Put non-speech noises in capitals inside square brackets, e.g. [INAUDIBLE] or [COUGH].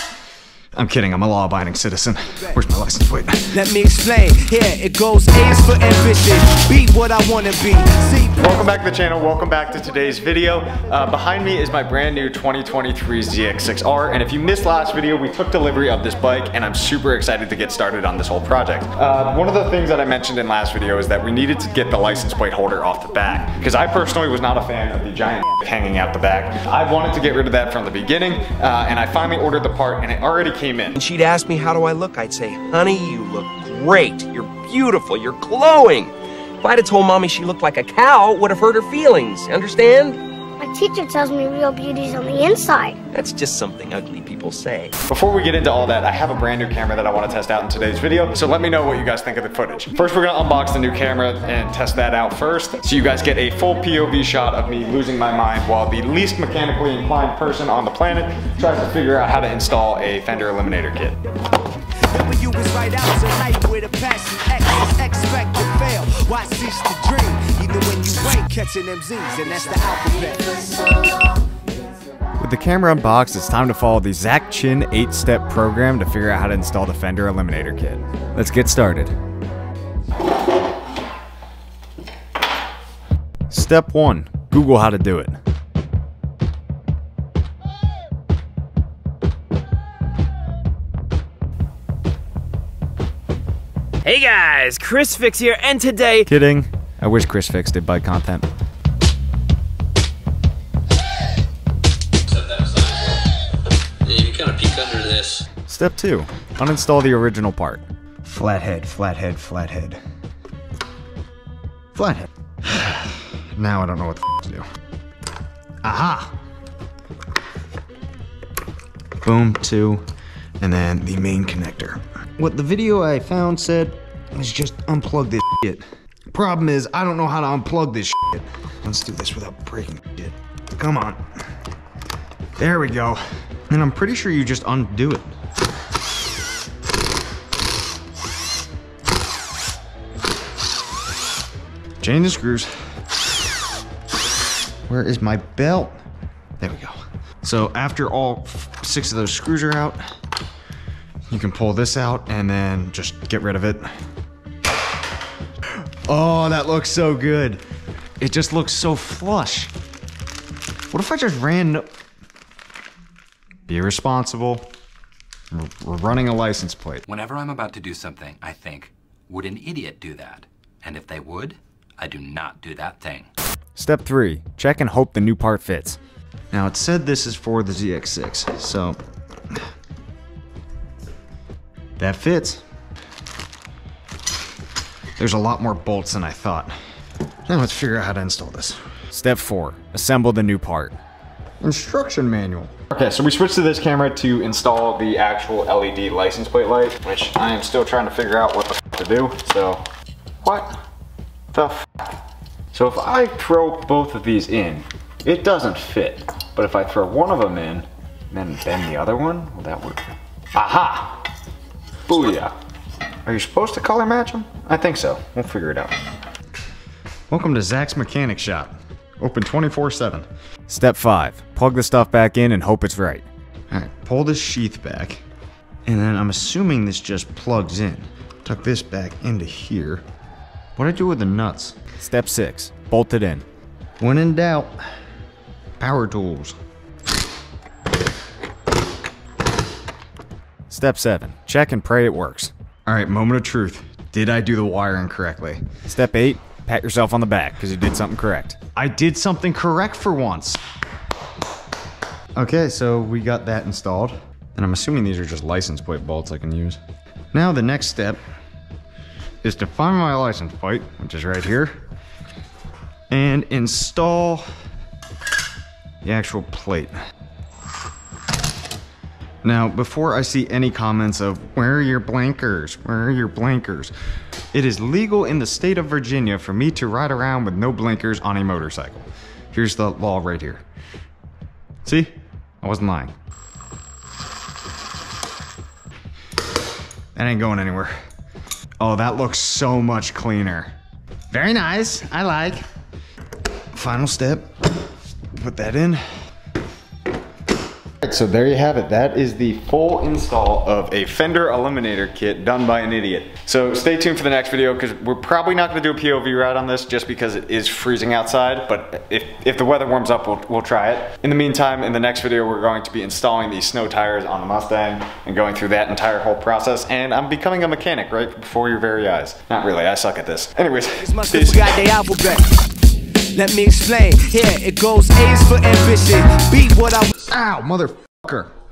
I'm kidding, I'm a law abiding citizen. Where's my license plate? Let me explain. Here it goes. A is for ambition. Be what I wanna be. See. Welcome back to the channel, welcome back to today's video. Uh, behind me is my brand new 2023 ZX6R, and if you missed last video, we took delivery of this bike, and I'm super excited to get started on this whole project. Uh, one of the things that I mentioned in last video is that we needed to get the license plate holder off the back, because I personally was not a fan of the giant [LAUGHS] hanging out the back. I wanted to get rid of that from the beginning, uh, and I finally ordered the part, and it already came in. And she'd ask me, How do I look? I'd say, Honey, you look great. You're beautiful. You're glowing. If I'd have told mommy she looked like a cow, it would have hurt her feelings. Understand? My teacher tells me real beauty's on the inside. That's just something ugly people say. Before we get into all that, I have a brand new camera that I want to test out in today's video, so let me know what you guys think of the footage. First, we're gonna unbox the new camera and test that out first, so you guys get a full POV shot of me losing my mind while the least mechanically inclined person on the planet tries to figure out how to install a Fender Eliminator kit. Was right out tonight with a passion X expect to fail. Why cease to dream? When you catching and that's the alphabet. With the camera unboxed, it's time to follow the Zach Chin 8-step program to figure out how to install the Fender Eliminator kit. Let's get started. Step 1. Google how to do it. Hey guys, Chris Fix here, and today Kidding. I wish Chris Fix did bike content. Yeah, you kind of peek under this. Step 2. Uninstall the original part. Flathead, flathead, flathead. Flathead. [SIGHS] now I don't know what the f- to do. Aha! Boom, two, and then the main connector. What the video I found said is just unplug this shit. Problem is, I don't know how to unplug this shit. Let's do this without breaking shit. Come on. There we go. And I'm pretty sure you just undo it. Chain the screws. Where is my belt? There we go. So after all six of those screws are out, you can pull this out and then just get rid of it. Oh, that looks so good. It just looks so flush. What if I just ran... Be responsible. We're- We're running a license plate. Whenever I'm about to do something, I think, would an idiot do that? And if they would, I do not do that thing. Step 3. Check and hope the new part fits. Now it said this is for the ZX6, so that fits. There's a lot more bolts than I thought. Now let's figure out how to install this. Step 4. Assemble the new part. Instruction manual. Okay, so we switched to this camera to install the actual LED license plate light, which I am still trying to figure out what the f- to do. So, what the f- so if I throw both of these in, it doesn't fit. But if I throw one of them in, then bend the other one, will that work? Aha! Booyah. Are you supposed to color match them? I think so. We'll figure it out. Welcome to Zach's Mechanic Shop. Open 24-7. Step 5. Plug the stuff back in and hope it's right. Alright, pull this sheath back. And then I'm assuming this just plugs in. Tuck this back into here. What do I do with the nuts? Step 6. Bolt it in. When in doubt, power tools. Step 7. Check and pray it works. Alright, moment of truth. Did I do the wiring correctly? Step 8. Pat yourself on the back because you did something correct. I did something correct for once. Okay, so we got that installed. And I'm assuming these are just license plate bolts I can use. Now the next step is to find my license plate, which is right here, and install the actual plate. Now, before I see any comments of, where are your blankers? Where are your blankers? It is legal in the state of Virginia for me to ride around with no blinkers on a motorcycle. Here's the law right here. See? I wasn't lying. That ain't going anywhere. Oh, that looks so much cleaner. Very nice. I like. Final step. Put that in. So there you have it. That is the full install of a fender eliminator kit done by an idiot. So stay tuned for the next video because we're probably not going to do a POV ride on this just because it is freezing outside. But if, if the weather warms up, we'll, we'll try it. In the meantime, in the next video, we're going to be installing these snow tires on the Mustang and going through that entire whole process. And I'm becoming a mechanic right before your very eyes. Not really, I suck at this. Anyways, stay have tuned. forgot the alphabet. Let me explain. Here it goes. A is for ambition. B what I Ow, motherfucker.